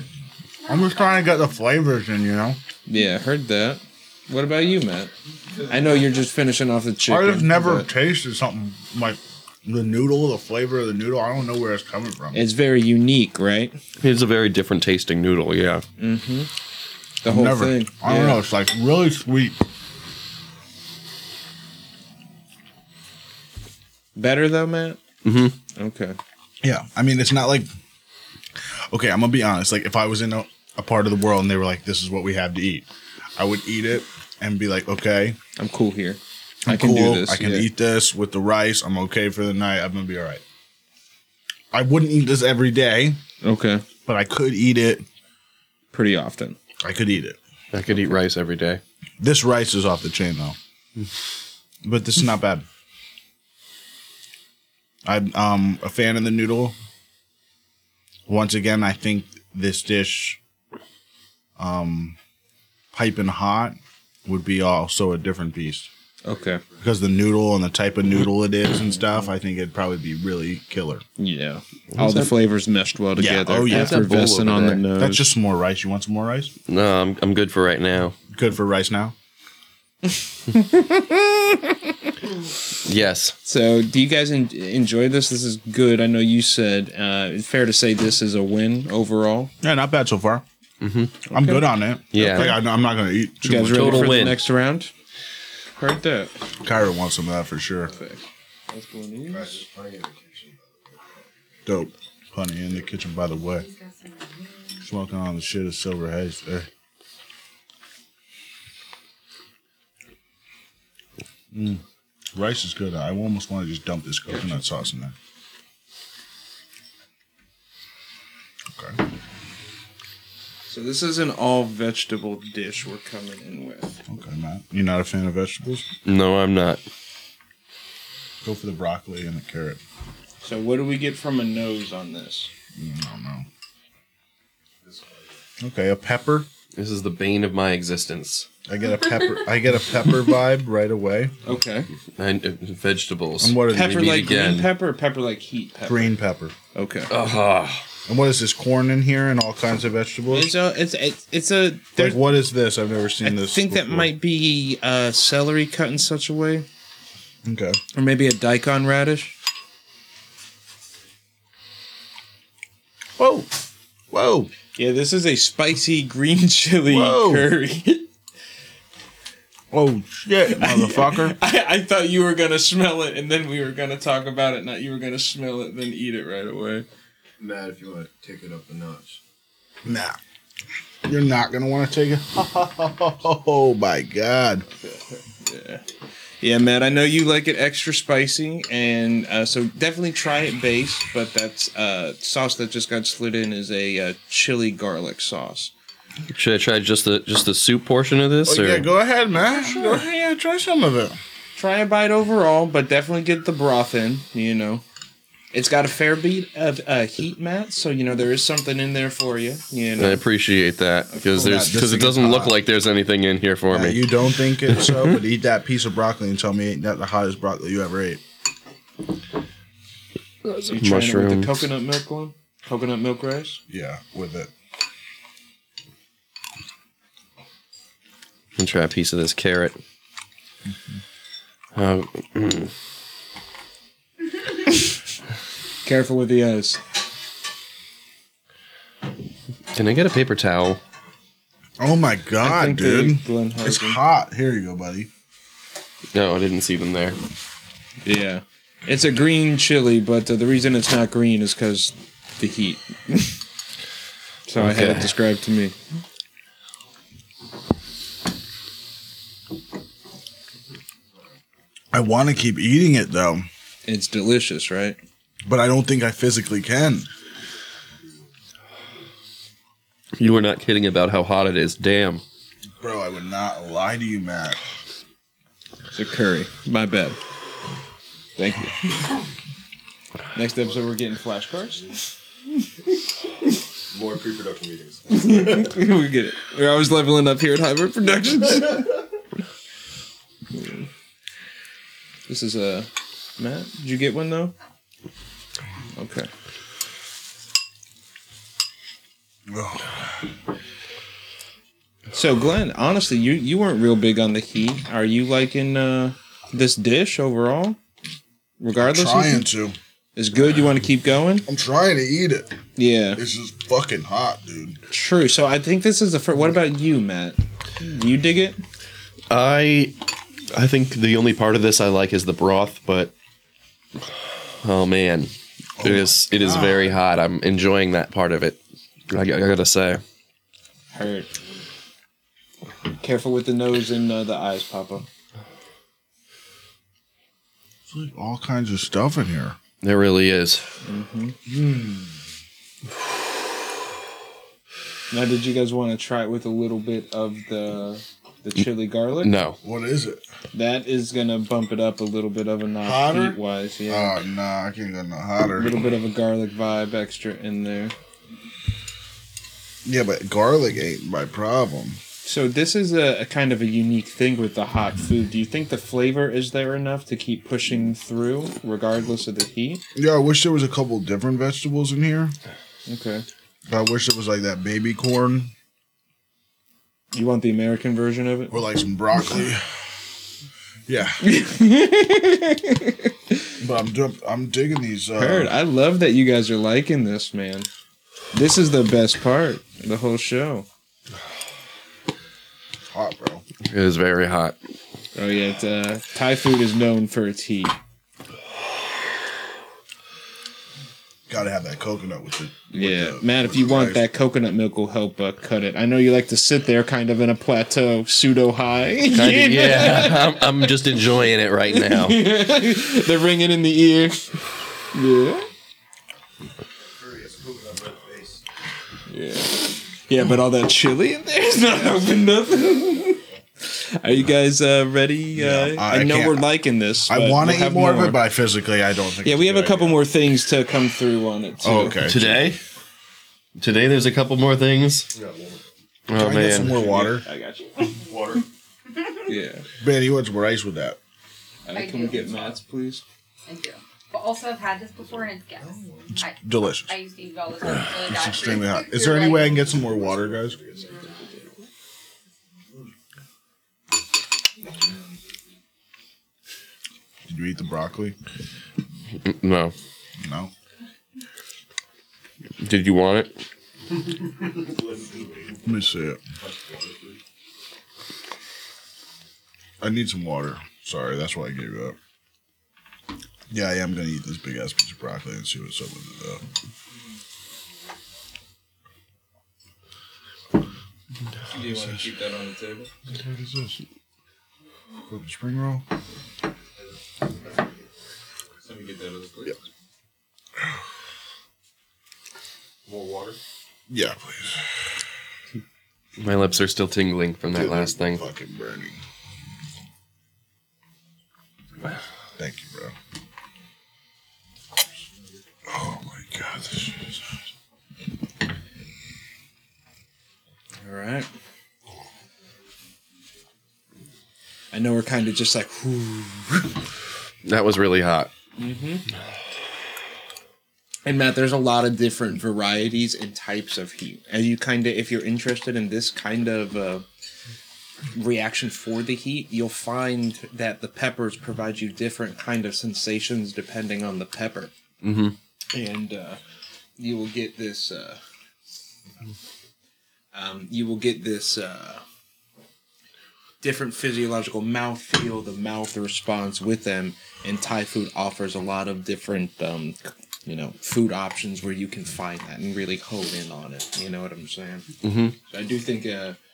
I'm just trying to get the flavors in, you know? Yeah, I heard that. What about you, Matt? I know you're just finishing off the chicken. I just never but tasted something like the noodle, the flavor of the noodle. I don't know where it's coming from. It's very unique, right? It's a very different tasting noodle. Yeah, The whole never. thing. I don't Yeah. know. It's like really sweet. Better though, Matt. Mm-hmm. Okay. Yeah, I mean, it's not like. Okay, I'm gonna be honest. Like, if I was in a, a part of the world and they were like, "This is what we have to eat," I would eat it and be like, "Okay, I'm cool here. I'm I can cool. do this. I can yeah. eat this with the rice. I'm okay for the night. I'm gonna be all right." I wouldn't eat this every day, Okay. but I could eat it. Pretty often. I could eat it. I could eat rice every day. This rice is off the chain though, but this is not bad. I'm um, a fan of the noodle. Once again, I think this dish, um, piping hot, would be also a different piece Okay. because the noodle and the type of noodle it is and stuff. I think it'd probably be really killer. Yeah. All the flavors meshed well Yeah, together. oh, yeah. That's that bowl Effervescent over on the there. nose. That's just some more rice. You want some more rice? No, I'm I'm good for right now. Good for rice now. Yes. So, do you guys en- enjoy this? This is good. I know you said uh, it's fair to say this is a win overall. Yeah, not bad so far. Mm-hmm. I'm good on it. Yeah. like, I, I'm not gonna eat You too guys much. ready Total for win. the next round? Heard that. Kyra wants some of that for sure. Dope. Honey in the kitchen, by the way. Smoking on the shit of Silver Haze. eh. Mm. Rice is good. I almost want to just dump this coconut sauce in there. Okay. So, this is an all vegetable dish we're coming in with. Okay, Matt. You're not a fan of vegetables? No, I'm not. Go for the broccoli and the carrot. So, what do we get from a nose on this? Mm, I don't know. Okay, a pepper. This is the bane of my existence. I get a pepper. I get a pepper vibe right away. Okay. And uh, vegetables. And what is Pep- it? Pepper meet like again. green pepper or pepper like heat pepper? green pepper? Okay. Ah, And what is this corn in here and all kinds of vegetables? It's a, it's, it's, it's a, Like there's, what is this? I've never I seen this. think that before. might be uh, celery cut in such a way, Okay. or maybe a daikon radish. Whoa, whoa! Yeah, this is a spicy green chili Whoa. curry. Oh shit, motherfucker! I, I thought you were gonna smell it and then we were gonna talk about it, not you were gonna smell it, then eat it right away. Matt, if you want to take it up a notch. nah, you're not gonna want to take it. Oh my god! Yeah, Matt, I know you like it extra spicy, and uh, so definitely try it base, but that's uh, sauce that just got slid in is a uh, chili garlic sauce. should I try just the just the soup portion of this? Oh, or? yeah, go ahead, man. Go ahead, yeah, try some of it. Try a bite overall, but definitely get the broth in, you know. It's got a fair beat of uh, heat, Matt, so you know there is something in there for you, you I know. appreciate that because Oh, Yeah, there's this because it thing is doesn't look hot. like there's anything in here for Yeah, me. you don't think it's so, but eat that piece of broccoli and tell me ain't that the hottest broccoli you ever ate? Are you trying it with Mushrooms. the coconut milk one? Coconut milk rice? Yeah, with it. and try a piece of this carrot. Uh, Careful with the uh, eyes. can I get a paper towel? Oh my I god, think dude. they- Glenn It's Hogan. hot. Here you go, buddy. No, I didn't see them there. Yeah. It's a green chili, but uh, the reason it's not green is because the heat. so I had it Okay. described to me. I want to keep eating it though, It's delicious, right? but I don't think I physically can. You were not kidding about how hot it is. Damn. Bro, I would not lie to you, Matt. It's a curry. My bad. Thank you. Next episode, we're getting flashcards. More pre-production meetings. we get it. We're always leveling up here at Hybrid Productions. this is a uh, Matt. Did you get one though? Okay. Ugh. So Glenn, honestly, you you weren't real big on the heat. Are you liking uh, this dish overall? Regardless, trying to. it's good. You want to keep going? I'm trying to eat it. Yeah, It's just fucking hot, dude. true. So I think this is the first. What about you, Matt? Do you dig it? I I think the only part of this I like is the broth, but oh man, it is it is very hot. I'm enjoying that part of it. I, g- I gotta say, Hurt. Careful with the nose and uh, the eyes, Papa. It's like all kinds of stuff in here. there really is. Now, did you guys want to try it with a little bit of the the chili garlic? No, What is it? That is gonna bump it up a little bit of a knock Hotter? heat wise. Yeah. Oh, nah, I can't go no a hotter. little bit of a garlic vibe extra in there. Yeah, but garlic ain't my problem. So this is a, a kind of a unique thing with the hot food. Do you think the flavor is there enough to keep pushing through, regardless of the heat? Yeah, I wish there was a couple different vegetables in here. Okay. I wish it was like that baby corn You want the American version of it? or like some broccoli. Yeah, but I'm dump- I'm digging these. Uh, Heard. I love that you guys are liking this, man. This is the best part, of the whole show. hot, bro. it is very hot. Oh yeah, it's, uh, Thai food is known for its heat. Got to have that coconut with it. Yeah, the- Matt, if with you the want rice. that coconut milk, will help uh, cut it. I know you like to sit there, kind of in a plateau, pseudo high. Kinda- yeah, I'm, I'm just enjoying it right now. They're ringing in the ear. Yeah. Yeah. Yeah, but all that chili in there is not helping nothing. Are you guys uh, ready? Uh, Yeah, I- I, I know can't- we're liking this. I but want to we'll have eat more, of it, but I physically I don't think. yeah, it's we have a good couple idea. more things to come through on it. Too. Oh, okay. Today, today there's a couple more things. We got one Oh Can I get some man, more water? I got you. more. Water. Yeah. Man, you want some rice with that? Uh, can we get Matt's, please? Thank you. But also, I've had this before and it's gas. I, Delicious. I used to eat it all the time. So It's extremely hot. Is there any way I can get some more water, guys? Did you eat the broccoli? no. No. Did you want it? Let me see it. I need some water. Sorry, that's why I gave up. Yeah, I am gonna eat this big ass piece of broccoli and see what's up with it though. Do you want to keep that on the table? What is this? Golden spring roll? Let me get that other plate. More water. Yeah, please. My lips are still tingling from that last thing. Fucking burning. Thank you, bro. Oh my god, this shit is hot. All right. I know we're kind of just like, whew. That was really hot. And Matt, there's a lot of different varieties and types of heat. And you kind of, if you're interested in this kind of uh, reaction for the heat, you'll find that the peppers provide you different kind of sensations depending on the pepper. Mm-hmm. And uh, you will get this. Uh, um, you will get this. Uh, different physiological mouthfeel, the mouth response with them. And Thai food offers a lot of different, um, you know, food options where you can find that and really hone in on it. You know what I'm saying? Mm-hmm. I do think, uh,